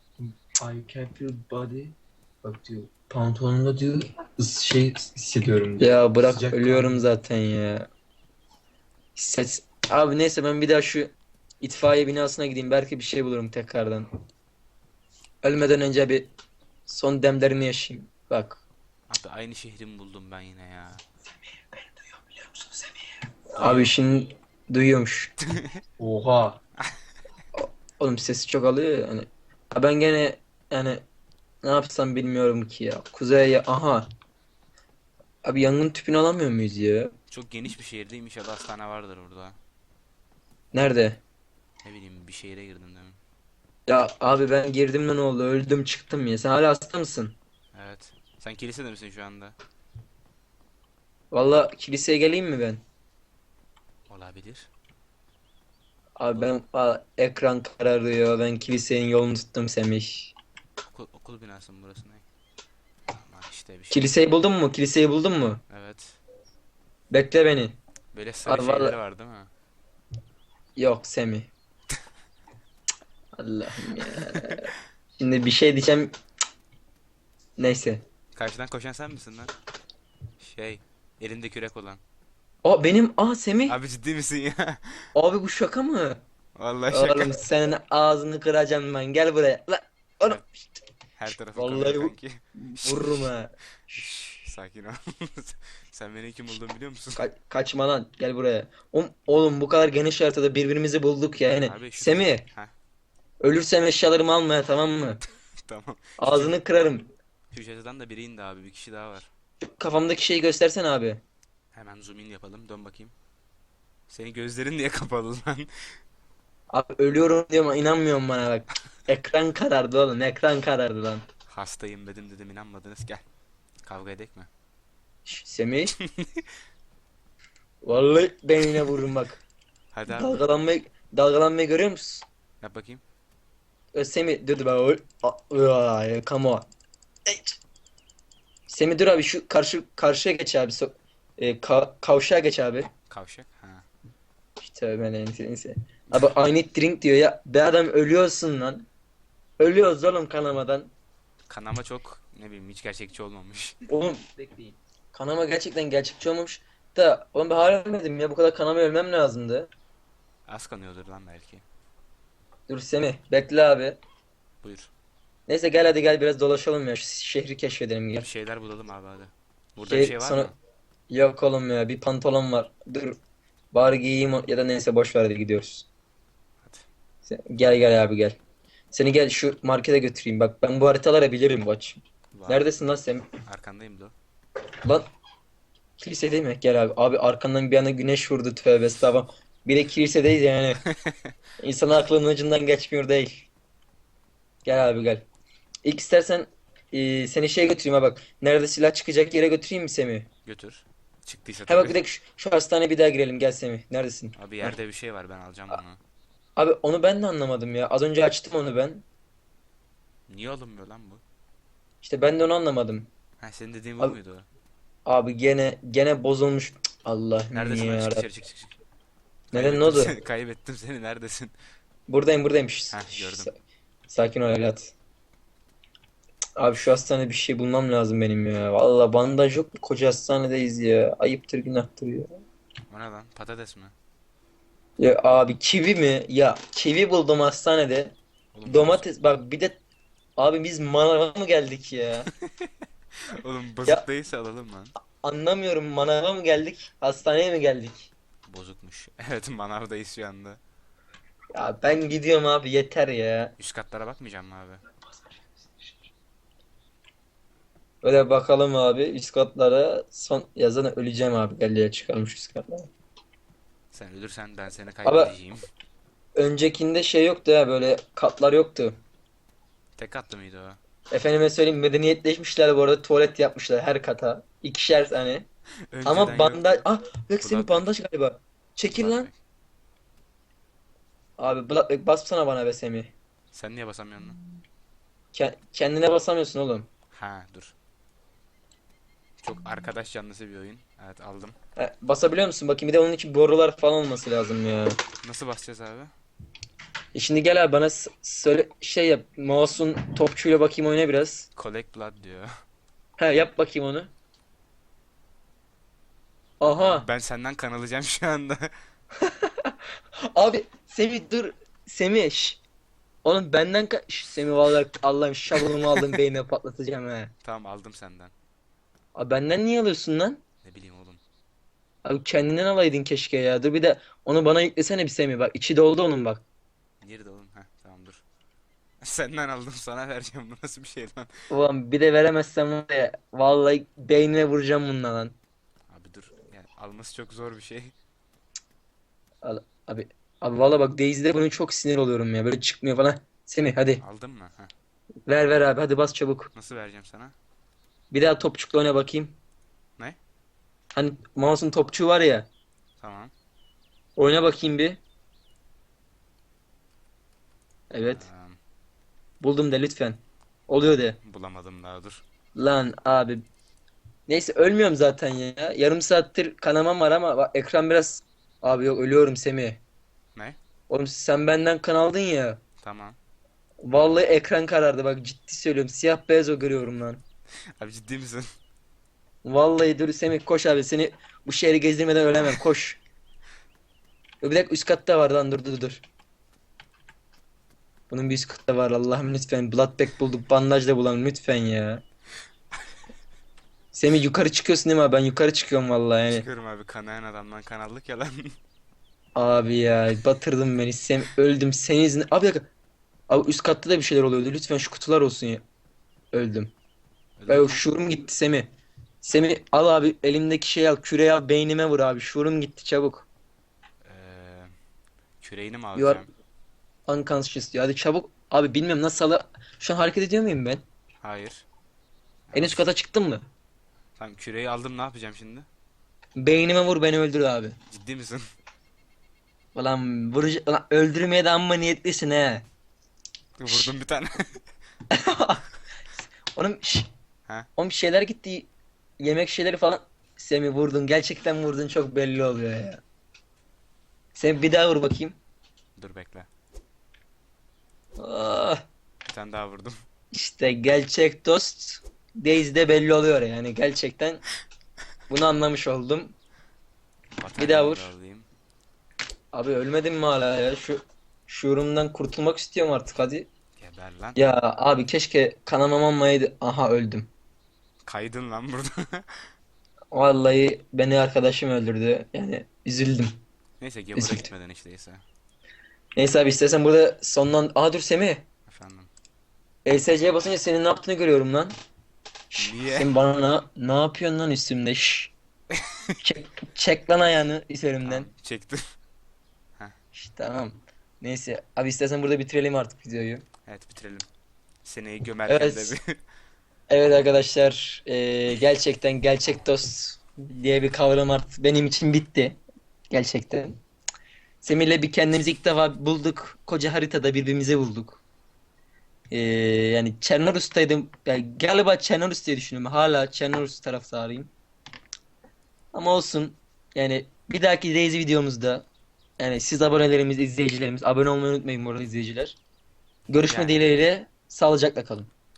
I can feel body. Bak diyor. Pantolonunda diyor ıs şey hissediyorum diyor. Ya bırak Sıcak ölüyorum kan. zaten ya. Ses... Abi neyse ben bir daha şu itfaiye binasına gideyim. Belki bir şey bulurum tekrardan. Ölmeden önce bir son demlerimi yaşayayım. Bak. Abi aynı şehri mi buldum ben yine ya? Biliyor musun sen? Abi şimdi duyuyormuş. Oha. Oğlum sesi çok alıyor ya. Ha ben gene yani ne yapsam bilmiyorum ki ya. Kuzeye aha. Abi yangın tüpünü alamıyor muyuz ya? Çok geniş bir şehirdeymiş ya da hastane vardır orada. Nerede? Ne bileyim bir şehire girdim demin. Ya abi ben girdim de ne oldu? Öldüm çıktım ya. Sen hala hasta mısın? Evet. Sen kilisede misin şu anda? Valla kiliseye geleyim mi ben? Olabilir. Abi ben valla ekran kararıyor. Ben kilisenin yolunu tuttum Semih. Okul, okul binası mı burası ne? Aman işte bir şey. Kiliseyi buldun mu? Kiliseyi buldun mu? Evet. Bekle beni. Böyle sarı Abi şeyleri vallahi- var değil mi? Yok Semih. Allah'ım ya. Şimdi bir şey diyeceğim. Neyse. Karşıdan koşan sen misin lan? Şey, elinde kürek olan. O benim. Aa Semih. Abi ciddi misin ya? Abi bu şaka mı? Vallahi şaka. Oğlum senin ağzını kıracağım ben. Gel buraya. La, oğlum Her tarafı Vallahi kanıyor kanki. vururum ha. Sakin ol. Sen beni kim buldun biliyor musun? Ka- kaçma lan. Gel buraya. Oğlum, oğlum bu kadar geniş haritada birbirimizi bulduk ya. Yani Abi şu- Semih. Heh. Ölürsem eşyalarımı almaya tamam mı? Tamam. Ağzını kırarım. Şu çatıdan da biri indi abi. Bir kişi daha var. Kafamdaki şeyi göstersen abi. Hemen zoom in yapalım. Dön bakayım. Senin gözlerin niye kapalı lan? Abi ölüyorum diyorum ama inanmıyorum bana bak. Ekran karardı oğlum. Ekran karardı lan. Hastayım dedim dedim inanmadınız. Gel. Kavga edek mi? Şş, Semih. Vallahi beynine vururum bak. Hadi abi. Dalgalanmayı, dalgalanmayı görüyor musun? Yap bakayım. Ö, Semih dur dur bak. Ay, come on. Ey. Semih dur abi şu karşı karşıya geç abi. So- e, ka- kavşağa geç abi. Kavşak. Tövbe neyse. Abi I need drink diyor ya. Be adam ölüyorsun lan. Ölüyoruz oğlum kanamadan. Kanama çok ne bileyim hiç gerçekçi olmamış. Oğlum bekleyin. Kanama gerçekten gerçekçi olmamış. Da oğlum ben hala ölmedim ya. Bu kadar kanama ölmem lazımdı. Az kanıyordur lan belki. Dur Semih bekle abi. Buyur. Neyse gel hadi gel biraz dolaşalım ya. Şu şehri keşfedelim Bir gel. şeyler bulalım abi hadi. Burada Şey, bir şey var sana- mı? Yok oğlum ya bir pantolon var. Dur. Bari giyeyim ya da neyse boş ver hadi gidiyoruz. Hadi. Sen- gel gel abi gel. Seni gel şu markete götüreyim. Bak ben bu haritaları bilirim baç. Var. Neredesin lan sen? Arkandayım da. Lan kilisedeyim mi? Gel abi. Abi arkandan bir anda güneş vurdu tövbe estağfurullah. Bir de kilisedeyiz yani. İnsan aklının ucundan geçmiyor değil. Gel abi gel. İlk istersen e, seni şeye götüreyim ha bak. Nerede silah çıkacak yere götüreyim mi Semih? Götür. Çıktıysa Ha bak bir dakika şu, şu hastaneye bir daha girelim gel Semih. Neredesin? Abi yerde bir şey var ben alacağım bunu. Abi onu ben de anlamadım ya. Az önce açtım onu ben. Niye alınmıyor lan bu? İşte ben de onu anlamadım. Ha senin dediğin bu Abi- muydu o? Abi gene gene bozulmuş. Cık, Allah Neredesin? Çık çık çık çık. Neden ne Kaybettim oldu? seni, kaybettim seni neredesin? Buradayım buradayım. Şş, Heh, gördüm. sa- sakin ol evlat. Abi şu hastanede bir şey bulmam lazım benim ya. Vallahi bandaj yok mu? Koca hastanedeyiz ya. Ayıptır günahtır ya. O ne lan? Patates mi? Ya abi kivi mi? Ya kivi buldum hastanede. Oğlum, Domates bak bir de abi biz manava mı geldik ya? Oğlum bozuk Ya- değilse alalım lan. Anlamıyorum manava mı geldik? Hastaneye mi geldik? Bozukmuş. Evet manavdayız şu anda. Ya ben gidiyorum abi yeter ya. Üst katlara bakmayacağım mı abi? Öyle bakalım abi üst katlara son yazana öleceğim abi çıkalım şu üst katlara. Sen ölürsen ben seni kaybedeceğim. Öncekinde şey yoktu ya böyle katlar yoktu. Tek katlı mıydı o? Efendime söyleyeyim medeniyetleşmişler bu arada tuvalet yapmışlar her kata. İkişer tane. Önceden Ama bandaj... yoktu. Ah Black Bloodback. bandaj galiba. Çekil lan. Abi Bloodback bassana bana be Semih. Sen niye basamıyorsun lan? Ke- kendine basamıyorsun oğlum. Ha dur. Çok arkadaş canlısı bir oyun. Evet aldım. E, basabiliyor musun? Bakayım bir de onun için borular falan olması lazım ya. Nasıl basacağız abi? E şimdi gel abi bana söyle şey yap. Mouse'un topçuyla bakayım oyna biraz. Collect blood diyor. He yap bakayım onu. Aha. Ben senden kan alacağım şu anda. Abi Semih dur. Semih. şş. Oğlum benden ka Şş, Semih vallahi Allah'ım şablonumu aldım beynine patlatacağım he. tamam aldım senden. Abi benden niye alıyorsun lan? Ne bileyim oğlum. Abi kendinden alaydın keşke ya. Dur bir de onu bana yüklesene bir Semih bak. içi doldu onun bak. Nerede oğlum? Heh tamam dur. Senden aldım sana vereceğim. Bu nasıl bir şey lan? Ulan bir de veremezsem var ya. Vallahi beynine vuracağım bununla lan. Abi dur. Yani alması çok zor bir şey. Abi abi vallahi bak Daisy'de bunun çok sinir oluyorum ya. Böyle çıkmıyor falan. Semih hadi. Aldın mı? Heh. Ver ver abi hadi bas çabuk. Nasıl vereceğim sana? Bir daha topçukla oyna bakayım. Ne? Hani mouse'un topçuğu var ya. Tamam. Oyna bakayım bir. Evet. Tamam. Buldum de lütfen. Oluyor de. bulamadım daha dur. Lan abi. Neyse ölmüyorum zaten ya. Yarım saattir kanamam var ama bak, ekran biraz... Abi yok ölüyorum Semih. Ne? Oğlum sen benden kan aldın ya. Tamam. Vallahi ekran karardı bak ciddi söylüyorum. Siyah beyaz o görüyorum lan. Abi ciddi misin? Vallahi dur Semih koş abi seni bu şehri gezdirmeden ölemem koş. Bir dakika üst katta var lan dur dur dur. Bunun bir üst katta var Allah'ım lütfen. Bloodback bulduk bandaj da bulalım lütfen ya. Semih yukarı çıkıyorsun değil mi abi? Ben yukarı çıkıyorum vallahi yani. Çıkıyorum abi kanayan adamdan kan aldık ya lan. Abi ya batırdın beni. Sem öldüm senin yüzünden. Abi bir dakika. Abi üst katta da bir şeyler oluyordu. Lütfen şu kutular olsun ya. Öldüm. Öyle Ya şuurum gitti Semih. Semih al abi elimdeki şeyi al. Küreği al beynime vur abi. Şuurum gitti çabuk. Ee, küreğini mi You alacağım? are unconscious diyor. Hadi çabuk. Abi bilmiyorum nasıl al. Şu an hareket ediyor muyum ben? Hayır. En üst kata çıktım mı? Tamam küreği aldım ne yapacağım şimdi? Beynime vur beni öldür abi. Ciddi misin? Ulan vurucu... Ulan öldürmeye de amma niyetlisin he. Vurdum bir tane. Onun şş. Ha? Oğlum şeyler gitti. Yemek şeyleri falan. Semih vurdun. Gerçekten vurdun çok belli oluyor ya. Sen bir daha vur bakayım. Dur bekle. Ah, Bir tane daha vurdum. işte gerçek dost Daisy'de belli oluyor yani gerçekten bunu anlamış oldum. Bir daha vur. Da alayım. Abi ölmedim mi hala ya? Şu şuurumdan kurtulmak istiyorum artık hadi. Geber lan. Ya abi keşke kanamamaydı. Aha öldüm. Kaydın lan burada. Vallahi beni arkadaşım öldürdü. Yani üzüldüm. Neyse Gamer'a Üzüldüm. gitmeden işte. Neyse abi istersen burada sondan... Aa dur Semih. Efendim. ESC'ye basınca senin ne yaptığını görüyorum lan. Şşş, Niye? Sen bana ne, ne yapıyorsun lan üstümde? Şşş. çek, çek lan ayağını üzerimden. Çektim. Şşş, tamam. Neyse abi istersen burada bitirelim artık videoyu. Evet bitirelim. Seneyi gömerken Evet. de bir Evet arkadaşlar eee, gerçekten gerçek dost diye bir kavram artık benim için bitti. Gerçekten. Semih'le bir kendimizi ilk defa bulduk. Koca haritada birbirimizi bulduk. Eee, yani Çernarus'taydım. Yani galiba Çernarus diye düşünüyorum. Hala Çernarus taraftarıyım. Ama olsun. Yani bir dahaki Daisy videomuzda yani siz abonelerimiz, izleyicilerimiz abone olmayı unutmayın bu arada izleyiciler. Görüşme Yani. dileğiyle sağlıcakla kalın.